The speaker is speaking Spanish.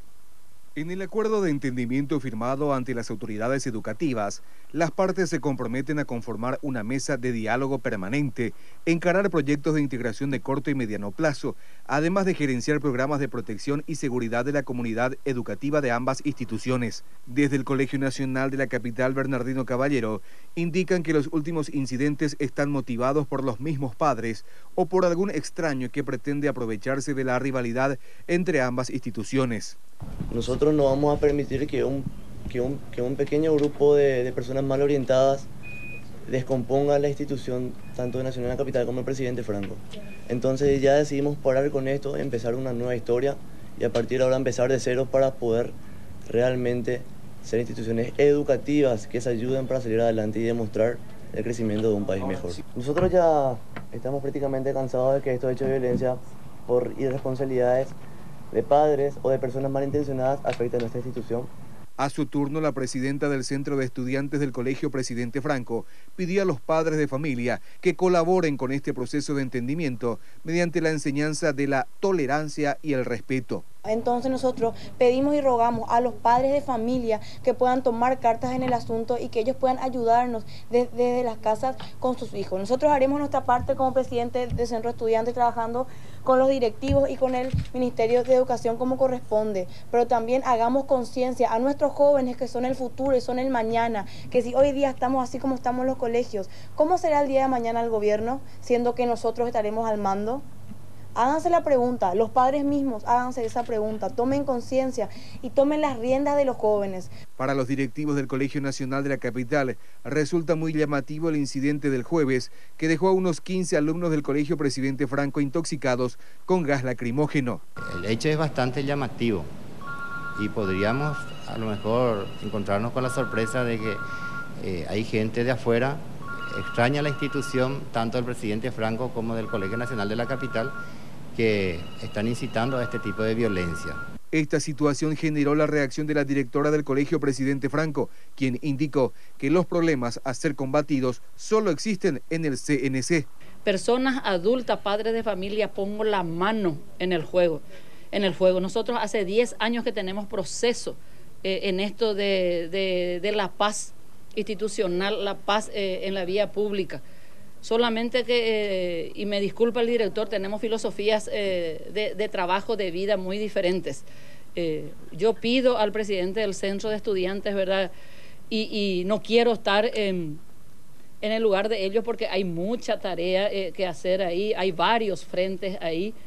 En el acuerdo de entendimiento firmado ante las autoridades educativas, las partes se comprometen a conformar una mesa de diálogo permanente, encarar proyectos de integración de corto y mediano plazo, además de gerenciar programas de protección y seguridad de la comunidad educativa de ambas instituciones. Desde el Colegio Nacional de la capital Bernardino Caballero, indican que los últimos incidentes están motivados por los mismos padres o por algún extraño que pretende aprovecharse de la rivalidad entre ambas instituciones. Nosotros no vamos a permitir que un, que un, pequeño grupo de, personas mal orientadas descomponga la institución tanto de Nacional Capital como el presidente Franco. Entonces ya decidimos parar con esto, empezar una nueva historia y a partir de ahora empezar de cero para poder realmente ser instituciones educativas que se ayuden para salir adelante y demostrar el crecimiento de un país mejor. Nosotros ya estamos prácticamente cansados de que estos hechos de violencia por irresponsabilidades de padres o de personas malintencionadas afecta a nuestra institución. A su turno, la presidenta del Centro de Estudiantes del Colegio Presidente Franco pidió a los padres de familia que colaboren con este proceso de entendimiento mediante la enseñanza de la tolerancia y el respeto. Entonces nosotros pedimos y rogamos a los padres de familia que puedan tomar cartas en el asunto y que ellos puedan ayudarnos desde, las casas con sus hijos. Nosotros haremos nuestra parte como presidente del centro de estudiantes trabajando con los directivos y con el Ministerio de Educación como corresponde, pero también hagamos conciencia a nuestros jóvenes que son el futuro y son el mañana, que si hoy día estamos así como estamos en los colegios, ¿cómo será el día de mañana el gobierno siendo que nosotros estaremos al mando? Háganse la pregunta, los padres mismos háganse esa pregunta, tomen conciencia y tomen las riendas de los jóvenes. Para los directivos del Colegio Nacional de la Capital, resulta muy llamativo el incidente del jueves que dejó a unos 15 alumnos del Colegio Presidente Franco intoxicados con gas lacrimógeno. El hecho es bastante llamativo y podríamos a lo mejor encontrarnos con la sorpresa de que eh, hay gente de afuera extraña la institución tanto del presidente Franco como del Colegio Nacional de la Capital que están incitando a este tipo de violencia. Esta situación generó la reacción de la directora del Colegio Presidente Franco, quien indicó que los problemas a ser combatidos solo existen en el CNC. Personas adultas, padres de familia, pongo la mano en el juego. En el juego. Nosotros hace 10 años que tenemos proceso eh, en esto de, de, la paz institucional, la paz eh, en la vía pública. Solamente que, eh, y me disculpa el director, tenemos filosofías eh, de, trabajo, de vida muy diferentes. Eh, yo pido al presidente del centro de estudiantes, ¿verdad? Y, no quiero estar en, en, el lugar de ellos porque hay mucha tarea que hacer ahí, hay varios frentes ahí.